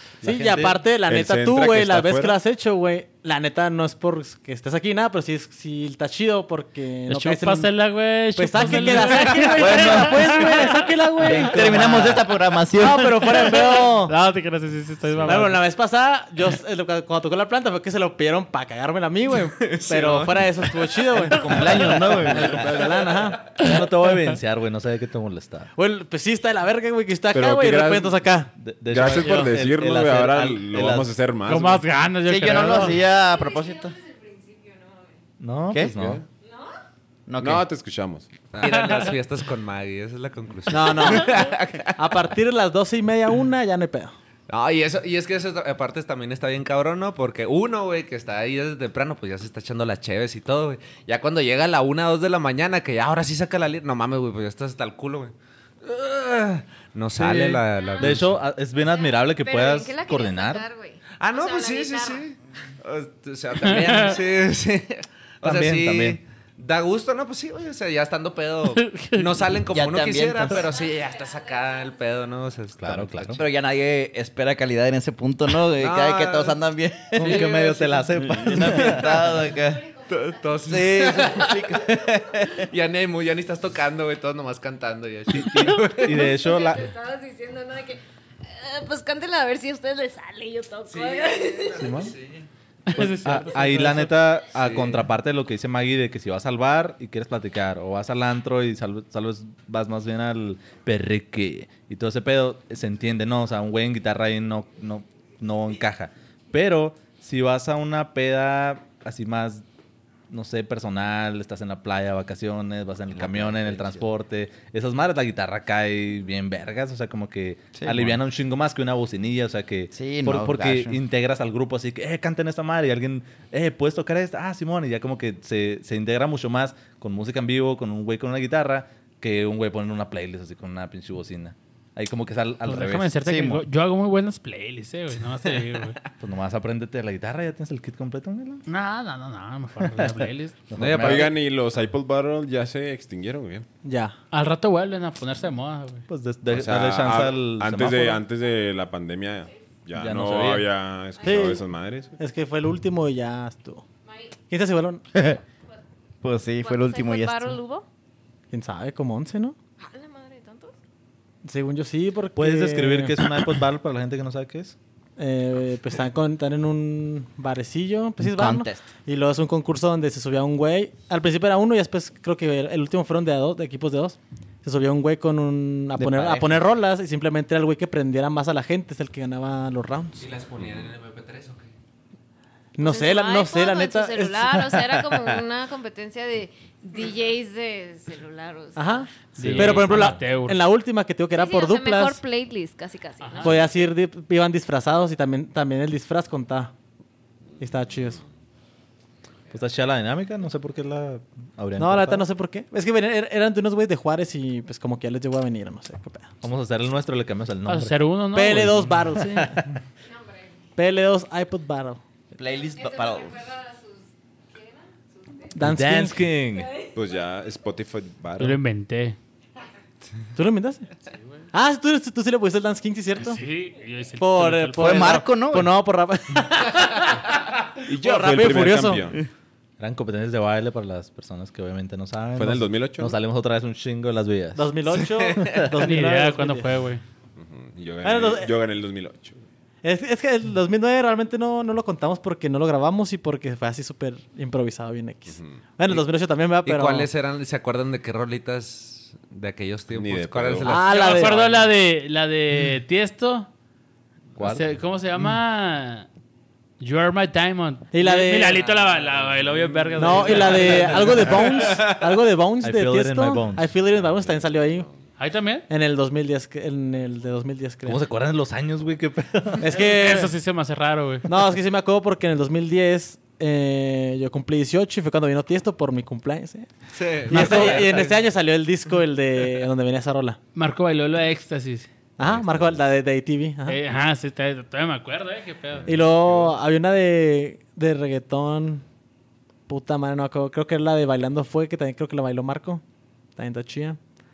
sí, gente- y aparte, la el neta, tú, Centra que güey, está la vez que afuera. lo has hecho, güey, la neta no es por que estés aquí, nada, pero sí, es- sí está chido porque. no caes en- Chúpasela, güey. Pues chúpasela. saque que la saque, güey. Pues, güey, sáquela, güey. Terminamos esta programación. No, pero fuera de pedo. No, te creas, sí, sí, sí, estoy Claro, mamando. bueno, la vez pasada, yo eh, lo- cuando tocó la planta fue que se lo pidieron para cagármela a mí, güey. Pero fuera de eso estuvo chido, güey. Cumpleaños, ¿no, güey? Galán, ajá. Ya no te voy a evidenciar, güey, no sé de qué te molesta. Güey, pues sí, está de la verga, güey, que está acá, Pero güey, y qué de gran- repente estás acá. De- de hecho, Gracias yo- por el- el decirlo, güey. hacer Ahora al- lo el vamos haz- a hacer más. Con güey. más ganas, yo Sí, yo no lo creo. hacía a propósito. No, ¿Qué? pues no. No, ¿qué? No, te escuchamos. Ir a Ah, las fiestas con Maggie, esa es la conclusión. No, no. A partir de las doce y media, una, ya no hay pedo. No, y, eso, y es que eso aparte también está bien cabrón, ¿no? Porque uno, güey, que está ahí desde temprano, pues ya se está echando las cheves y todo, güey. Ya cuando llega a la una, dos de la mañana, que ya ahora sí saca la lira. No mames, güey, pues ya estás hasta el culo, güey. Ah, No sale Sí. la, la- De hecho, a- es bien admirable que Pero, puedas ¿en qué la querías coordinar. sacar, güey? Ah, no, O sea, pues sí, la sí, guitarra. sí. O sea, también, sí, sí. O También, sea, sí. también. Da gusto, ¿no? Pues sí, güey. O sea, ya estando pedo, no salen como Ya uno te quisiera, ambientas. pero sí, ya estás acá el pedo, ¿no? O sea, está- Claro, claro. Pero ya nadie espera calidad en ese punto, ¿no? güey? Cada vez que todos andan bien. Con que medio te la sepas. bien ambientados acá. To- Todos, Sí, eso explica. Ya ni hay mu- ya ni estás tocando, güey. Todos nomás cantando. Ya, Y de hecho, O sea, la, te estabas diciendo, ¿no? De que, "Ah, pues cántela a ver si a ustedes les sale y yo toco. Pues es Ah, cierto, ahí sí, la eso. neta, a Sí. contraparte de lo que dice Maggie de que si vas al bar y quieres platicar, o vas al antro y sal- tal vez vas más bien al perreque y todo ese pedo, se entiende, ¿no? O sea, un güey en guitarra ahí no, no, no encaja. Pero si vas a una peda así más, no sé, personal, estás en la playa, vacaciones, vas en el camión, en el transporte, esas madres, la guitarra cae bien vergas, o sea, como que Sí, aliviana un chingo más que una bocinilla, o sea, que Sí, por- no, porque gacho. integras al grupo así que, eh, canten esta madre. Y alguien, eh, ¿puedes tocar esta? Ah, Simón. Y ya como que se, se integra mucho más con música en vivo, con un güey con una guitarra, que un güey pone una playlist así con una pinche bocina. Ahí como que es al, al Pues déjame revés. decirte Sí, que mo- yo, yo hago muy buenas playlists, eh, güey. No vas a ir, güey. Pues nomás apréndete la guitarra, ya tienes el kit completo, ¿no? No, no, no, no. Mejor hago una playlist. Mejor No, ya me- para- Oigan, y los iPod Battle ya se extinguieron, güey. Ya. Al rato vuelven a ponerse de moda, güey. Pues de- de- O sea, dale chance a- al antes, de, semáforo. antes de la pandemia ya, Ya no no, se veía. había escuchado Sí. esas madres. güey. Es que fue el último y ya estuvo. ¿Quién se hace balón? Pues sí, fue el último y ya está. hubo? ¿Quién sabe? Como once, ¿no? ¿A Ah, la madre de tantos? Según yo sí, porque... ¿Puedes describir qué es una iPod Battle para la gente que no sabe qué es? Eh, pues están, con- están en un barecillo, pues sí es Un bar, ¿no? contest. Y luego es un concurso donde se subía un güey. Al principio era uno y después creo que el, el último fueron de a dos, de equipos de dos. se subía un güey con un a De poner a parejas. poner rolas y simplemente era el güey que prendiera más a la gente es el que ganaba los rounds. ¿Y las ponían en MP3 o qué? No en sé, su la, no sé, la iPod o neta. En su es- celular, o sea, era como una competencia de DJs de celular. O sea. Ajá. Sí, Pero por ejemplo, la- amateur. en la última que tengo que Ah, era Sí, sí, por o sea, duplas, Mejor playlist, casi, casi. ¿no? podías ir, di- iban disfrazados y también, también el disfraz contaba. Y estaba chido eso. Pues está chida la dinámica, no sé por qué la habrían No, la neta cortado. no sé por qué. Es que venían- er- eran de unos güeyes de Juárez y pues como que ya les llegó a venir, no sé qué pedo. Vamos a hacer el nuestro, le cambiamos el Vas a nombre. hacer uno, ¿no? güey? PL2 Battle, sí. PL2 iPod Battle. Playlist Eso me para... recuerda a sus- ¿qué era? Dance, Dance King. King. Pues ya Spotify Yo lo Battle. inventé. ¿Tú lo inventaste? Ah, ¿tú, tú, tú sí le pusiste el Dance King, ¿sí es cierto? Sí, yo hice el Por, eh, por Fue el- Marco, ¿no? pues Por, no, por rap. Y yo Por fui el Rápido y primer Furioso. campeón. Eran competencias de baile para las personas que obviamente no saben. Fue en el Nos- 2008, Nos ¿no? salimos otra vez un chingo de las vidas. 2008, Ni 2009. idea de cuándo fue, güey. Ujú, y Yo Ah, no, gané, eh. yo gané el 2008. Es, es que el 2009 realmente no, no lo contamos porque no lo grabamos y porque fue así súper improvisado, bien X. Bueno, el 2008 también me va, ¿Y pero... cuáles eran? ¿Se acuerdan de qué rolitas de aquellos tiempos? Ni de ¿Cuáles pedo. eran las- Ah, Yo la me de... acuerdo la de, la de Tiesto. ¿Cuál? Se- ¿Cómo se llama? You are my diamond. Y la de- Mi Lalito la, la bailó bien verga. No, y la de... Algo de Bones. Algo de Bones I de feel it in Tiesto. my bones. I Feel It In My Bones también salió ahí. Ahí también. En el 2010, que- en el de 2010 creo. ¿Cómo se acuerdan de los años, güey? ¿Qué pedo? Es que... Eso sí se me hace raro, güey. No, es que sí me acuerdo porque en el 2010 eh, yo cumplí 18 y fue cuando vino Tiesto por mi cumpleaños. ¿eh? Y, este- y en este año salió el disco, el de donde venía esa rola. Marco bailó la de éxtasis. Ajá, Marco, la de, de ATV. Ajá. Eh, Ajá, sí, todavía todavía me acuerdo, ¿eh? Qué pedo. Y luego había una de, de reggaetón. Puta madre, no me acuerdo. Creo que era la de Bailando Fue, que también creo que la bailó Marco. También está chida.